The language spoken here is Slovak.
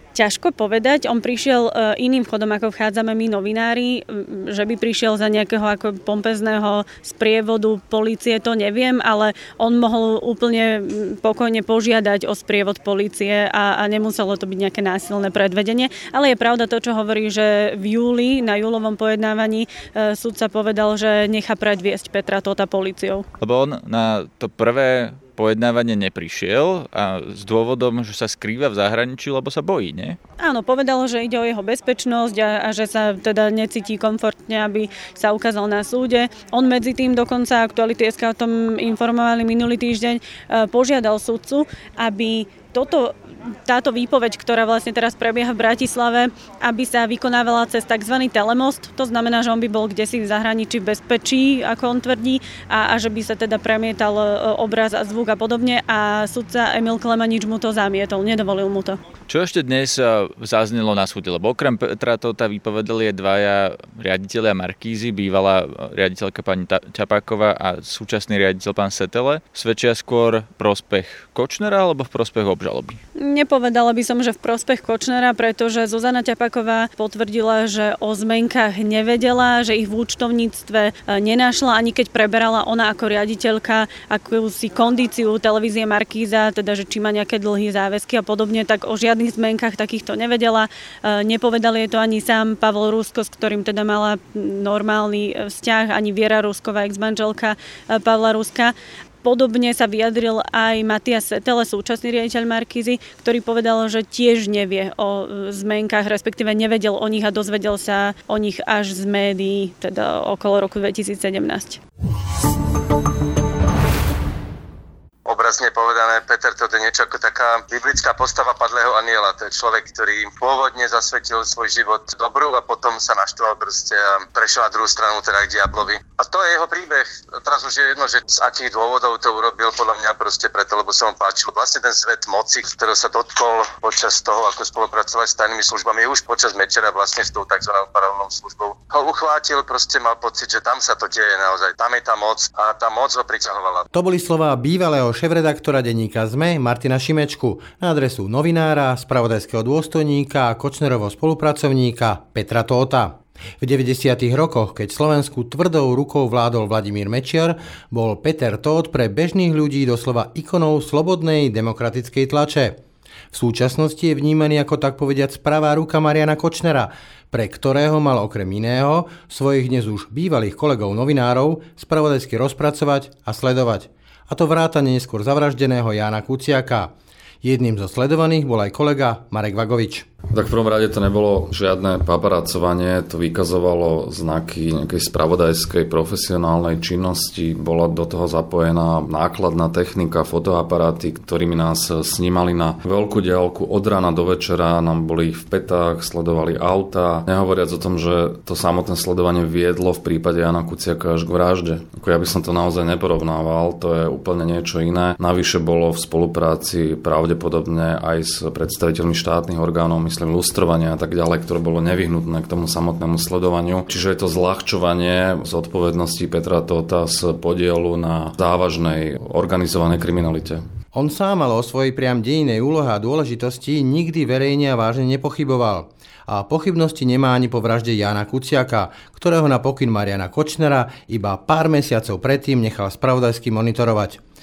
Ťažko povedať, on prišiel e, iným chodom, ako vchádzame my novinári, že by prišiel za nejakého ako pompezného sprievodu policie, to neviem, ale on mohol úplne pokojne požiadať o sprievod policie a, a nemuselo to byť nejaké násilné predvedenie. Ale je pravda to, čo hovorí, že v júli na júlovom pojednávaní e, sudca povedal, že nechá predviesť Petra Tota policiou. Lebo on na to prvé pojednávanie neprišiel a s dôvodom, že sa skrýva v zahraničí, lebo sa bojí, nie? Áno, povedal, že ide o jeho bezpečnosť a, a že sa teda necíti komfortne, aby sa ukázal na súde. On medzi tým dokonca aktuality SK o tom informovali minulý týždeň, e, požiadal sudcu, aby toto táto výpoveď, ktorá vlastne teraz prebieha v Bratislave, aby sa vykonávala cez tzv. telemost. To znamená, že on by bol kde si v zahraničí v bezpečí, ako on tvrdí, a, a že by sa teda premietal e, obraz a zvuk a podobne. A sudca Emil Klemanič mu to zamietol, nedovolil mu to. Čo ešte dnes e, zaznelo na súde? Lebo okrem Petra Tota vypovedali dvaja riaditeľia Markízy, bývalá riaditeľka pani Čapáková a súčasný riaditeľ pán Setele. Svedčia skôr prospech Kočnera alebo v prospech obžaloby? Nepovedala by som, že v prospech Kočnera, pretože Zuzana Ťapaková potvrdila, že o zmenkách nevedela, že ich v účtovníctve e, nenašla, ani keď preberala ona ako riaditeľka akúsi kondíciu televízie Markíza, teda že či má nejaké dlhé záväzky a podobne, tak o žiadne žiadnych zmenkách takýchto nevedela. E, Nepovedali je to ani sám Pavel Rusko, s ktorým teda mala normálny e, vzťah, ani Viera Rusková, ex-manželka e, Pavla Ruska. Podobne sa vyjadril aj Matias Setele, súčasný riaditeľ Markízy, ktorý povedal, že tiež nevie o zmenkách, respektíve nevedel o nich a dozvedel sa o nich až z médií, teda okolo roku 2017 obrazne povedané, Peter to je niečo ako taká biblická postava padlého aniela. To je človek, ktorý pôvodne zasvetil svoj život dobru a potom sa naštval proste a prešiel na druhú stranu, teda k diablovi. To je jeho príbeh. Teraz už je jedno, že z akých dôvodov to urobil, podľa mňa proste preto, lebo sa mu páčil. Vlastne ten svet moci, ktorého sa dotkol počas toho, ako spolupracovať s tajnými službami, už počas mečera vlastne s tou tzv. paralelnou službou. Ho uchvátil, proste mal pocit, že tam sa to deje naozaj. Tam je tá moc a tá moc ho priťahovala. To boli slova bývalého šéf-redaktora denníka ZME Martina Šimečku na adresu novinára, spravodajského dôstojníka a Kočnerovho spolupracovníka Petra Tóta. V 90. rokoch, keď Slovensku tvrdou rukou vládol Vladimír Mečiar, bol Peter Tóth pre bežných ľudí doslova ikonou slobodnej demokratickej tlače. V súčasnosti je vnímaný ako tak povediať pravá ruka Mariana Kočnera, pre ktorého mal okrem iného svojich dnes už bývalých kolegov novinárov spravodajsky rozpracovať a sledovať. A to vrátane neskôr zavraždeného Jána Kuciaka. Jedným zo sledovaných bol aj kolega Marek Vagovič. Tak v prvom rade to nebolo žiadne paparacovanie, to vykazovalo znaky nejakej spravodajskej profesionálnej činnosti, bola do toho zapojená nákladná technika, fotoaparáty, ktorými nás snímali na veľkú diálku od rána do večera, nám boli v petách, sledovali auta, nehovoriac o tom, že to samotné sledovanie viedlo v prípade Jana Kuciaka až k vražde. Ako ja by som to naozaj neporovnával, to je úplne niečo iné. Navyše bolo v spolupráci pravdepodobne aj s predstaviteľmi štátnych orgánov, myslím lustrovania a tak ďalej, ktoré bolo nevyhnutné k tomu samotnému sledovaniu. Čiže je to zľahčovanie z odpovednosti Petra Tota z podielu na závažnej organizovanej kriminalite. On sám ale o svojej priam dejnej úlohe a dôležitosti nikdy verejne a vážne nepochyboval. A pochybnosti nemá ani po vražde Jana Kuciaka, ktorého na pokyn Mariana Kočnera iba pár mesiacov predtým nechal spravodajsky monitorovať.